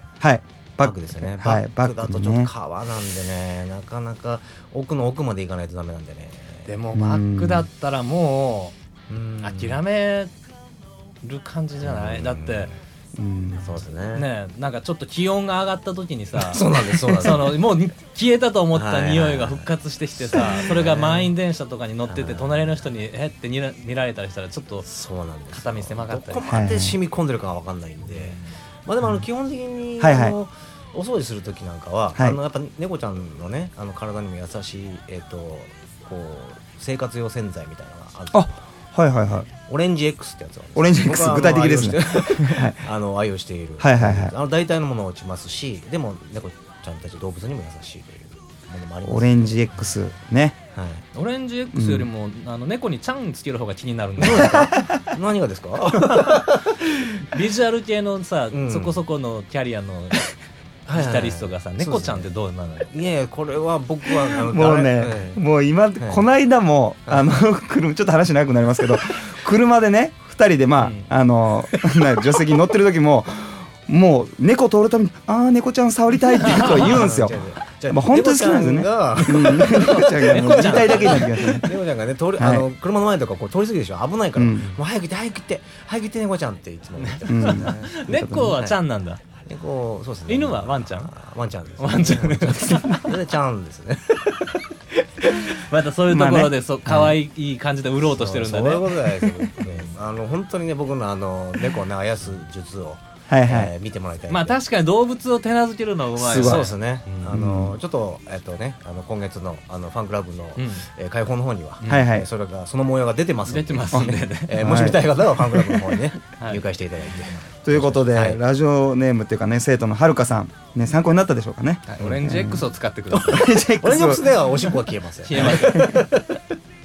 はいバッグですよねはいババッグだッとグちょっとね革なんでねなかなか奥の奥まで行かないとダメなんでねでもバックだったらもうんう諦める感じじゃないだってうんそうですねねなんかちょっと気温が上がった時にさそうなんですそうなんです そのもう消えたと思った匂いはいはいはがい復活してきてさそれが満員電車とかに乗ってて隣の人にえって見ら見られたりしたらちょっとそうなんですよ肩身狭かったりどこまで染み込んでるかは分かんないんで、まあでもあの基本的に、はいはいあのお掃除する時なんかは、はいあのやっぱ猫ちゃんのねあの体にも優しいえっ、とこう生活用洗剤みたいなのがあるんですよあはいはいはいオレンジ X ってやつなんですオレンジ X 僕はあの具体的ですね愛用 してあの愛用している、はいはいはいあの大体のものを落ちますしでも猫ちゃんたち動物にも優しいというものもありますオレンジ X ねはいオレンジ X よりも、あの猫にちゃんつける方が気になるんだ 何がですか ビジュアル系のさ、うんそこそこのキャリアのギタリストがさ、はいはい猫ちゃんってどうなのよいやいやこれは僕はあのもう誰ねえ、えもう今、この間も、あの、 車、ちょっと話長くなりますけど、車でね、二人で、まあ、うんあの、 な助手席に乗ってる時も、もう、猫通るたびに、ああ、猫ちゃん触りたいっていうことを言うんですよ。じゃあまあ本当に好きなんですよね猫ちゃんがうん猫ちゃんがもう、猫ちゃ見んたいだけになってきましたね。猫ちゃんがね通り、はいあの車の前とかこう通り過ぎでしょ危ないから、うんもう早く行って早く行って早く行って猫ちゃんっていつも言 ってまうすんね、猫はちゃんなんだ、猫そうですね犬はワンちゃんあワンちゃんです、ワンちゃんね それでちゃんですねまたそういうとこまあろねで、そう可愛い感じで売ろうとしてるんだねそうそういうことじゃないですよ、ね、あの本当にね僕のあの猫をねあやす術を、はいはえい。ー見てもらいたいんでまあ確かに動物を手なずけるのはうまいすごいそうですね、うんあのちょっとえっとねあの今月のあのファンクラブの、うんえー開放の方には、はいはいえーそれがその模様が出てますんで出てますんでね えーもし見たい方はファンクラブの方にね、はい入会していただいてということはで、いラジオネームっていうかね、生徒のはるかさん、ね、参考になったでしょうかね。はいオレンジ X を使ってくださいオレンジ X オレンジボックスではおしっこは消えません消えます